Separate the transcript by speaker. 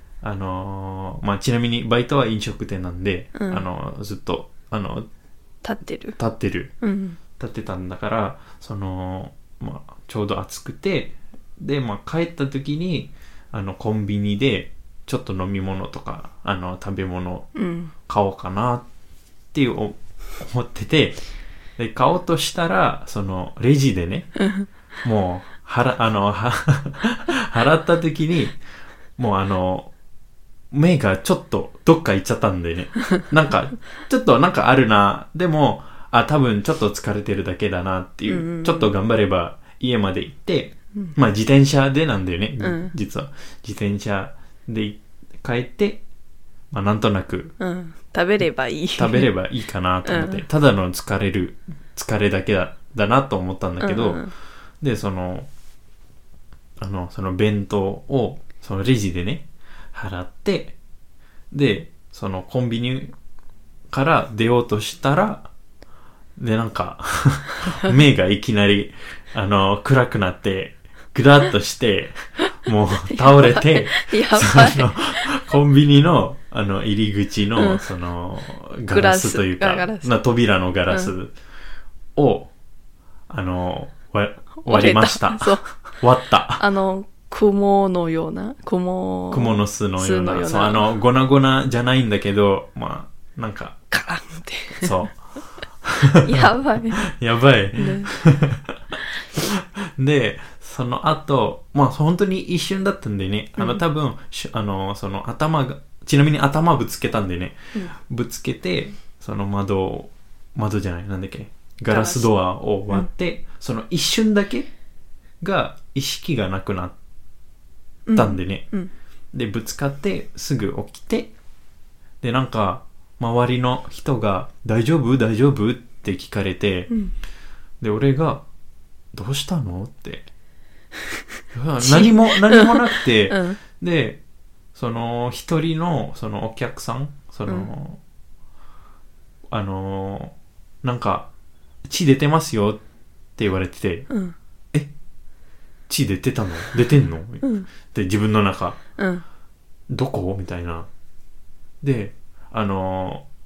Speaker 1: あのーまあ、ちなみにバイトは飲食店なんで、
Speaker 2: うん
Speaker 1: あのーずっと、あの
Speaker 2: 立ってる。
Speaker 1: 立ってる、
Speaker 2: うん。
Speaker 1: 立ってたんだから、その、まあ、ちょうど暑くて、で、まあ、帰った時に、あの、コンビニで、ちょっと飲み物とか、あの、食べ物
Speaker 2: うん。
Speaker 1: 買おうかなっていうお思ってて、で、買おうとしたら、その、レジでね、もう、払、あの、は 払った時に、もうあの、目がちょっとどっか行っちゃったんでね。なんか、ちょっとなんかあるな。でも、あ、多分ちょっと疲れてるだけだなっていう、
Speaker 2: うんうんうん
Speaker 1: ちょっと頑張れば家まで行って、まあ自転車でなんだよね、
Speaker 2: うん
Speaker 1: 実は。自転車でい帰って、まあなんとなく
Speaker 2: うん。食べればいい。
Speaker 1: 食べればいいかなと思って、
Speaker 2: う
Speaker 1: ただの疲れる、疲れだけだ、だなと思ったんだけど、
Speaker 2: うんうん
Speaker 1: で、その、あの、その弁当を、そのレジでね、払って、で、そのコンビニから出ようとしたら、で、なん か、目がいきなり、あの、暗くなって、ぐらっとして、もう倒れて、
Speaker 2: やばい。
Speaker 1: その、コンビニの、あの、入り口
Speaker 2: う
Speaker 1: の、
Speaker 2: ん
Speaker 1: その、ガ
Speaker 2: グ
Speaker 1: ラ
Speaker 2: ラス
Speaker 1: スという
Speaker 2: あガラ
Speaker 1: か、
Speaker 2: ス
Speaker 1: な扉のガラ
Speaker 2: う
Speaker 1: スを、あの、わ割りました
Speaker 2: 折れ。 そう。
Speaker 1: 割った。
Speaker 2: あの、雲のような、雲。
Speaker 1: 蜘蛛の巣のよう
Speaker 2: 巣のよう
Speaker 1: な、
Speaker 2: な
Speaker 1: そう、あの、ごなごなじゃないんだけど、まあ、なんか、
Speaker 2: カランっ
Speaker 1: そ
Speaker 2: て。 やばい。ね、
Speaker 1: う。 やばい。で、その後、まあ本当に一瞬だったんでね、あの多分、しあの、その頭が、ちなみに頭ぶつけたんでね、ぶつけて、その窓を、窓じゃない、なんだっけ、ガラスドアを割って、その一瞬だけが意識がなくなったんでね、
Speaker 2: うん。
Speaker 1: で、ぶつかって、すぐ起きて、で、なんか、周りの人が、大丈夫大丈夫って聞かれて、
Speaker 2: うん。
Speaker 1: で、俺が、どうしたのって。 うわ何 も、何もなくて、
Speaker 2: うん。
Speaker 1: で、その、一人の、その、お客さん、その、あの、なんか、血出てますよって言われてて、
Speaker 2: うん。
Speaker 1: 血出てたの出てんの
Speaker 2: う
Speaker 1: っ
Speaker 2: ん。
Speaker 1: て自分の中。
Speaker 2: うん。
Speaker 1: どこみたいな。で、あの